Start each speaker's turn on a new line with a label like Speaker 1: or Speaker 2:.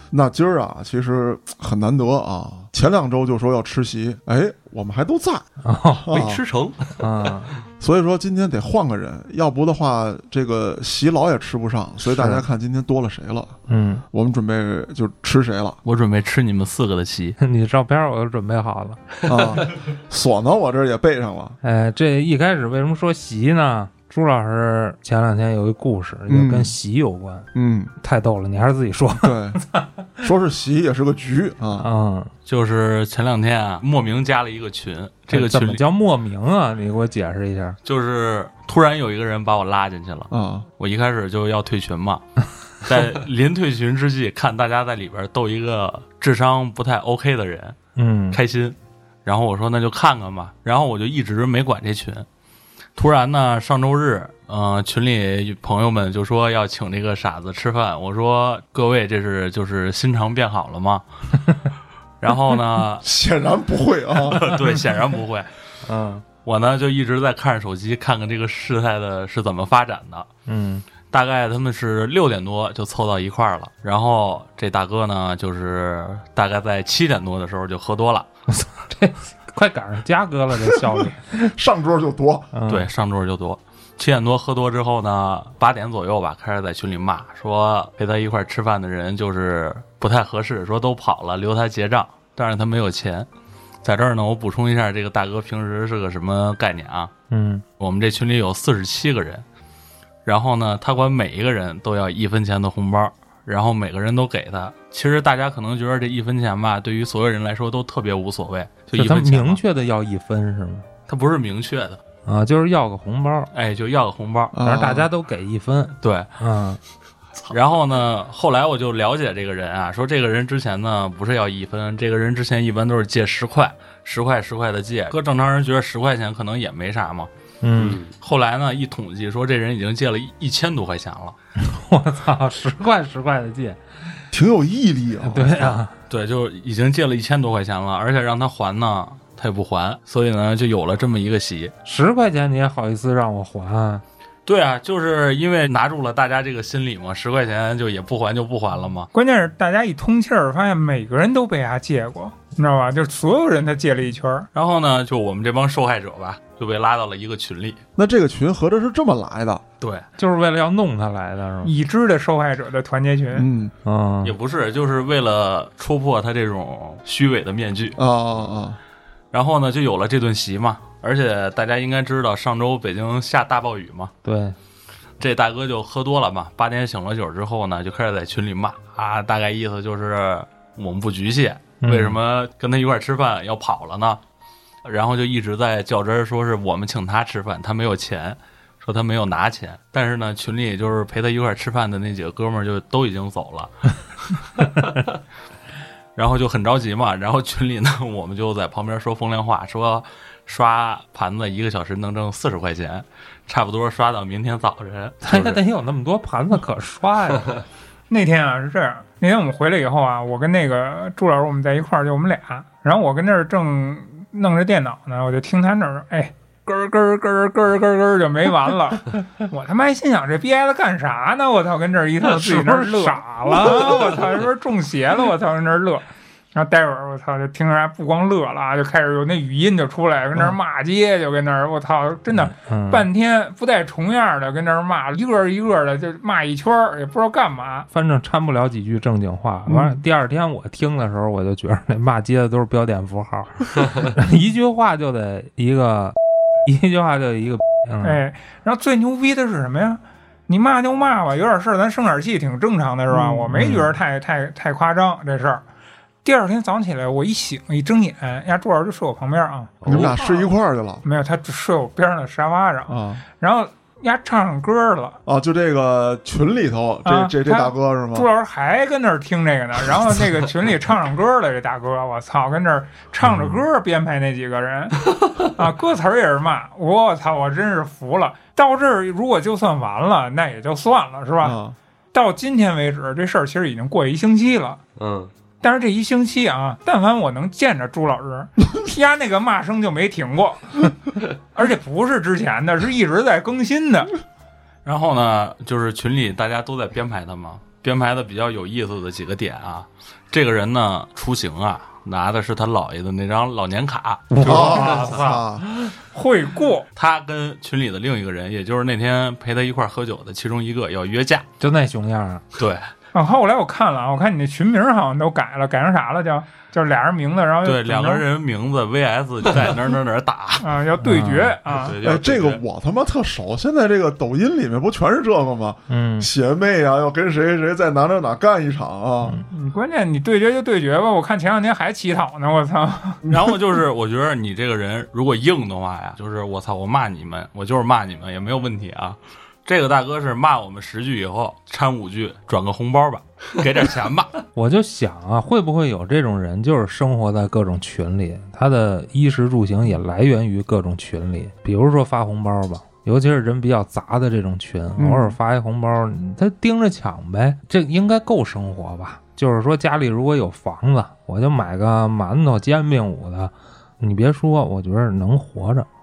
Speaker 1: 那今儿啊，其实很难得啊。前两周就说要吃席，哎，我们还都在，
Speaker 2: 啊
Speaker 1: 啊
Speaker 3: 哦没吃成，
Speaker 4: 哦
Speaker 2: 啊，
Speaker 1: 所以说今天得换个人，要不的话，这个席老也吃不上。所以大家
Speaker 2: 是
Speaker 1: 看今天多了谁了，
Speaker 2: 嗯，
Speaker 1: 我们准备就吃谁了。
Speaker 4: 我准备吃你们四个的席。
Speaker 2: 嗯 你照片我都准备好了。
Speaker 1: 啊，锁呢我这儿也备上了。
Speaker 2: 哎，这一开始为什么说席呢？朱老师前两天有一故事，也跟席有关，
Speaker 1: 嗯，
Speaker 2: 太逗了，你还是自己说
Speaker 1: 对，说是席也是个局啊。
Speaker 2: 啊。
Speaker 4: 就是前两天啊，莫名加了一个群，这个
Speaker 2: 哎怎
Speaker 4: 群
Speaker 2: 么
Speaker 4: 里
Speaker 2: 叫莫名啊？你给我解释一下。
Speaker 4: 就是突然有一个人把我拉进去了，
Speaker 1: 啊，，
Speaker 4: 我一开始就要退 群嘛，在临退群之际，看大家在里边逗一个智商不太 OK 的人
Speaker 2: 嗯
Speaker 4: 开心，然后我说那就看看吧，然后我就一直没管这群。突然呢，上周日，呃，群里朋友们就说要请这个傻子吃饭，我说各位这是就是心肠变好 了吗？然后呢
Speaker 1: 显然不会 啊。
Speaker 4: 对，显然不会。
Speaker 2: 嗯
Speaker 4: 我呢就一直在看着手机，看看这个事态的是怎么发展的。
Speaker 2: 嗯
Speaker 4: 大概他们是六点多就凑到一块儿了，然后这大哥呢，就是大概在七点多的时候就喝多了，
Speaker 2: 快赶上嘉哥了，这效率。
Speaker 1: 上桌就多，
Speaker 2: 嗯
Speaker 4: 对，，上桌就多。七点多喝多之后呢，八点左右吧，开始在群里骂，说陪他一块儿吃饭的人就是不太合适，说都跑了，留他结账，但是他没有钱。在这儿呢，我补充一下，这个大哥平时是个什么概念啊？
Speaker 2: 嗯
Speaker 4: 我们这群里有四十七个人，然后呢，他管每一个人都要一分钱的红包，然后每个人都给他。其实大家可能觉得这一分钱吧，对于所有人来说都特别无所谓，就一
Speaker 2: 是他
Speaker 4: 分钱嘛
Speaker 2: 明，确的要一分是吗？
Speaker 4: 他不是明确的，
Speaker 2: 啊，就是要个红包，
Speaker 4: 哎，就要个红包。
Speaker 1: 啊
Speaker 2: 反正大家都给一分。
Speaker 4: 对，
Speaker 2: 嗯
Speaker 4: 然后呢，后来我就了解这个人啊，说这个人之前呢不是要一分，这个人之前一般都是借十块，十块十块的借，搁正常人觉得十块钱可能也没啥嘛。
Speaker 2: 嗯，
Speaker 4: 后来呢，一统计说这人已经借了一一千多块钱了。
Speaker 2: 我操，十块十块的借，
Speaker 1: 挺有毅力啊。
Speaker 2: 对啊，
Speaker 4: 对，就已经借了一千多块钱了，而且让他还呢，他也不还，所以呢，就有了这么一个席。
Speaker 2: 十块钱你也好意思让我还？
Speaker 4: 对啊，就是因为拿住了大家这个心理嘛，十块钱就也不还就不还了嘛。
Speaker 5: 关键是大家一通气儿，发现每个人都被他借过，你知道吧？就是所有人他借了一圈儿，
Speaker 4: 然后呢，就我们这帮受害者吧，就被拉到了一个群里。
Speaker 1: 那这个群合着是这么来的，
Speaker 4: 对，
Speaker 2: 就是为了要弄他来的是吗？
Speaker 5: 已知的受害者的团结群，
Speaker 1: 嗯
Speaker 2: 嗯
Speaker 4: 也不是，就是为了戳破他这种虚伪的面具。
Speaker 1: 啊啊啊，
Speaker 4: 然后呢，就有了这顿席嘛。而且大家应该知道，上周北京下大暴雨嘛，
Speaker 2: 对，
Speaker 4: 这大哥就喝多了嘛，八点醒了酒之后呢，就开始在群里骂啊，大概意思就是我们不局限，
Speaker 2: 嗯
Speaker 4: 为什么跟他一块儿吃饭要跑了呢？然后就一直在较真儿，说是我们请他吃饭，他没有钱，说他没有拿钱，但是呢，群里就是陪他一块儿吃饭的那几个哥们儿就都已经走了。然后就很着急嘛，然后群里呢，我们就在旁边说风凉话，说刷盘子一个小时能挣四十块钱，差不多刷到明天早晨。
Speaker 2: 他
Speaker 4: 就
Speaker 2: 也
Speaker 4: 是
Speaker 2: 得有那么多盘子可刷呀。
Speaker 5: 那天啊是这样，那天我们回来以后啊，我跟那个朱老师我们在一块儿，就我们俩，然后我跟那儿正弄着电脑呢，我就听他那儿哎。咯儿咯儿咯儿咯儿咯儿咯儿就没 完了，我他妈还心想这逼孩子干啥呢？我操，跟这儿一套自己那儿 傻了，我操，是不是中邪了？我操，跟这儿乐。然后待会儿我操，就听着不光乐了啊，就开始有那语音就出来，跟那儿骂街，就跟那儿我操，真的
Speaker 2: 嗯，
Speaker 5: 半天不带重样的跟那儿骂，一个一个的就骂一圈儿，也不知道干嘛。
Speaker 2: 反正掺不了几句正经话。完了，第二天我听的时候，我就觉得那骂街的都是标点符号， 一句话就得一个，一句话就一个。 嗯，
Speaker 5: 哎，然后最牛逼的是什么呀？你骂就骂吧，有点事儿咱生点气挺正常的，是吧？
Speaker 1: 嗯
Speaker 5: 我没觉得太太太夸张这事儿。第二天早上起来，我一醒一睁眼，呀，朱老师就睡我旁边啊，
Speaker 1: 你们俩睡一块儿去了
Speaker 5: 没有，他就睡我边上的沙发上，
Speaker 1: 啊
Speaker 5: 然后呀唱上歌了。
Speaker 1: 啊！就这个群里头，这、
Speaker 5: 啊
Speaker 1: 这这
Speaker 5: 他
Speaker 1: 大哥哦是吗
Speaker 5: 朱？老师还跟那儿听这个呢，然后那个群里唱唱歌的这大哥，我操，跟那儿唱着歌编排那几个 人，啊，歌词儿也是骂，我操，我真是服了。到这儿如果就算完了，那也就算了，是吧？
Speaker 1: 啊，
Speaker 5: 到今天为止，这事儿其实已经过一星期了。
Speaker 3: 嗯，
Speaker 5: 但是这一星期啊，但凡我能见着朱老师，他那个骂声就没停过， 而且不是之前的，是一直在更新的。
Speaker 4: 然后呢，就是群里大家都在编排他嘛，编排的比较有意思的几个点啊。这个人呢，出行啊，拿的是他姥爷的那张老年卡，就是
Speaker 1: 啊
Speaker 5: 会过，
Speaker 4: 他跟群里的另一个人，也就是那天陪他一块儿喝酒的其中一个要约架。
Speaker 2: 就那熊样儿，
Speaker 4: 对
Speaker 5: 啊，后来我看了啊，我看你那群名儿好像都改了，改成啥了？叫叫俩人名字，然后
Speaker 4: 对，
Speaker 5: 哎怎么
Speaker 4: 两个
Speaker 5: 着
Speaker 4: 人名字 VS 在哪儿哪儿哪儿打。
Speaker 5: 啊要对决啊，
Speaker 4: 对，要
Speaker 1: 哎，这个
Speaker 4: 对
Speaker 1: 我他妈特熟。现在这个抖音里面不全是这个吗？
Speaker 2: 嗯，
Speaker 1: 姐妹啊，要跟谁谁在哪哪哪干一场啊？
Speaker 2: 嗯
Speaker 5: 你关键你对决就对决吧。我看前两天还乞讨呢，我操！
Speaker 4: 然后就是，我觉得你这个人如果硬的话呀， 就是我操，我骂你们，我就是骂你们也没有问题啊。这个大哥是骂我们十句以后掺五句，转个红包 吧，给点钱吧。
Speaker 2: 我就想啊，会不会有这种人，就是生活在各种群里，他的衣食住行也来源于各种群里，比如说发红包吧。尤其是人比较杂的这种群，偶尔发一红包，他盯着抢呗，这应该够生活吧？就是说家里如果有房子，我就买个馒头、煎饼捂的。你别说，我觉得能活着。